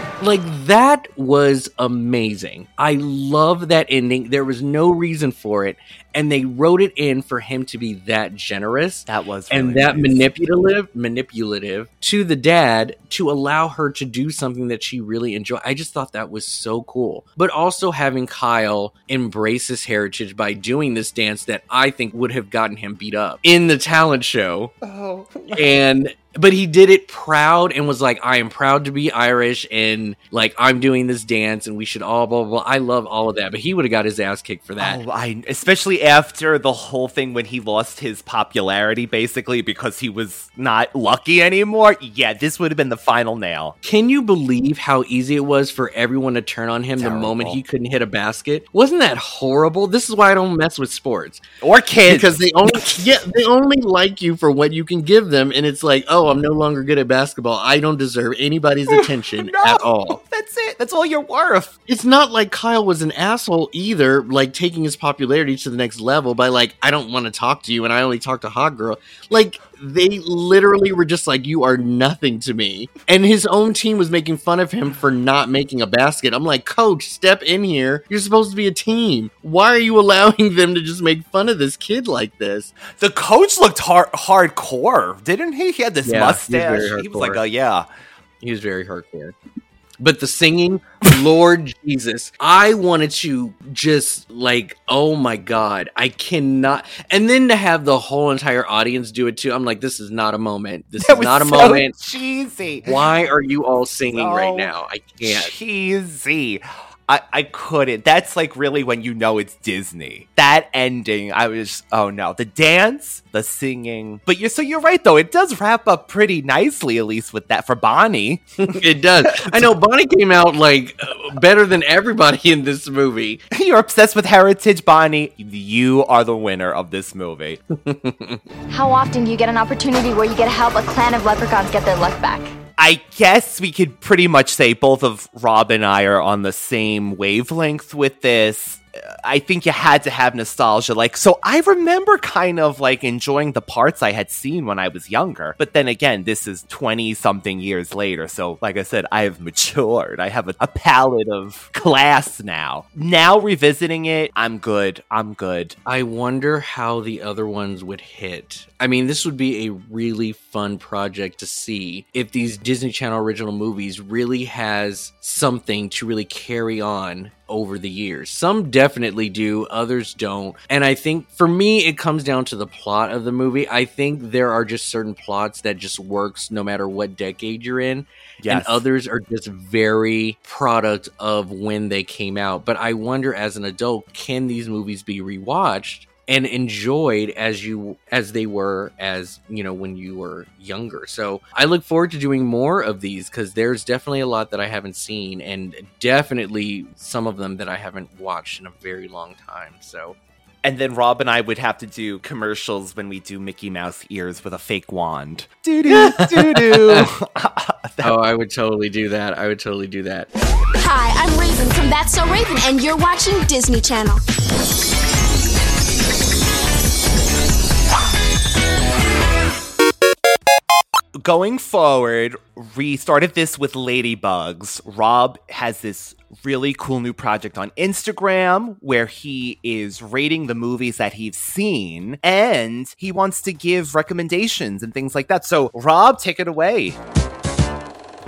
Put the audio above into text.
Like that was amazing. I love that ending. There was no reason for it, and they wrote it in for him to be that generous. That was and that nice. manipulative, manipulative to the dad to allow her to do something that she really enjoyed. I just thought that was so cool. But also having Kyle embrace his heritage by doing this dance that I think would have gotten him beat up in the talent show Oh. and but he did it proud and was like i am proud to be irish and like i'm doing this dance and we should all blah blah, blah. i love all of that but he would have got his ass kicked for that Oh, I especially after the whole thing when he lost his popularity basically because he was not lucky anymore. Yeah, this would have been the final nail. can you believe how easy it was for everyone to turn on him the moment he couldn't hit a basket wasn't that horrible this is why i don't mess with sports or kids because they only yeah they only like you for what you can give them and it's like oh i'm no longer good at basketball i don't deserve anybody's attention at all That's That's it. That's all you're worth. It's not like Kyle was an asshole either, like taking his popularity to the next level by like, I don't want to talk to you and I only talk to Hot Girl. Like, they literally were just like, You are nothing to me. And his own team was making fun of him for not making a basket. I'm like, Coach, step in here. You're supposed to be a team. Why are you allowing them to just make fun of this kid like this? The coach looked hard- hardcore, didn't he? He had this Yeah, mustache. He was like. Oh, yeah. He was very hardcore. But the singing, Lord Jesus, I wanted to just like, oh my God, I cannot. And then to have the whole entire audience do it too, I'm like, this is not a moment. This That is not a so moment. cheesy. Why are you all singing right now? I can't. Cheesy. I, I couldn't. That's like really when you know it's Disney. That ending, I was oh no. The dance, the singing. But you're so you're right though. It does wrap up pretty nicely, at least with that for Bonnie. it does. I know Bonnie came out like uh, better than everybody in this movie. You're obsessed with heritage, Bonnie. You are the winner of this movie. How often do you get an opportunity where you get to help a clan of leprechauns get their luck back? I guess we could pretty much say both of Rob and I are on the same wavelength with this. I think you had to have nostalgia. Like, so I remember kind of like enjoying the parts I had seen when I was younger. But then again, this is 20 something years later. So, like I said, I have matured. I have a, a palette of class now. Now revisiting it, I'm good. I'm good. I wonder how the other ones would hit. I mean, this would be a really fun project to see if these Disney Channel original movies really has something to really carry on over the years. Some definitely do, others don't. And I think for me it comes down to the plot of the movie. I think there are just certain plots that just works no matter what decade you're in. Yes. And others are just very product of when they came out. But I wonder as an adult, can these movies be rewatched and enjoyed as you as they were as you know when you were younger so i look forward to doing more of these because there's definitely a lot that i haven't seen and definitely some of them that i haven't watched in a very long time so And then Rob and I would have to do commercials when we do Mickey Mouse ears with a fake wand. Doo doo doo doo. oh i would totally do that i would totally do that Hi, I'm Raven from That's So Raven, and you're watching Disney Channel. Going forward, we started this with Ladybugs. Rob has this really cool new project on Instagram where he is rating the movies that he's seen and he wants to give recommendations and things like that. So, Rob, take it away.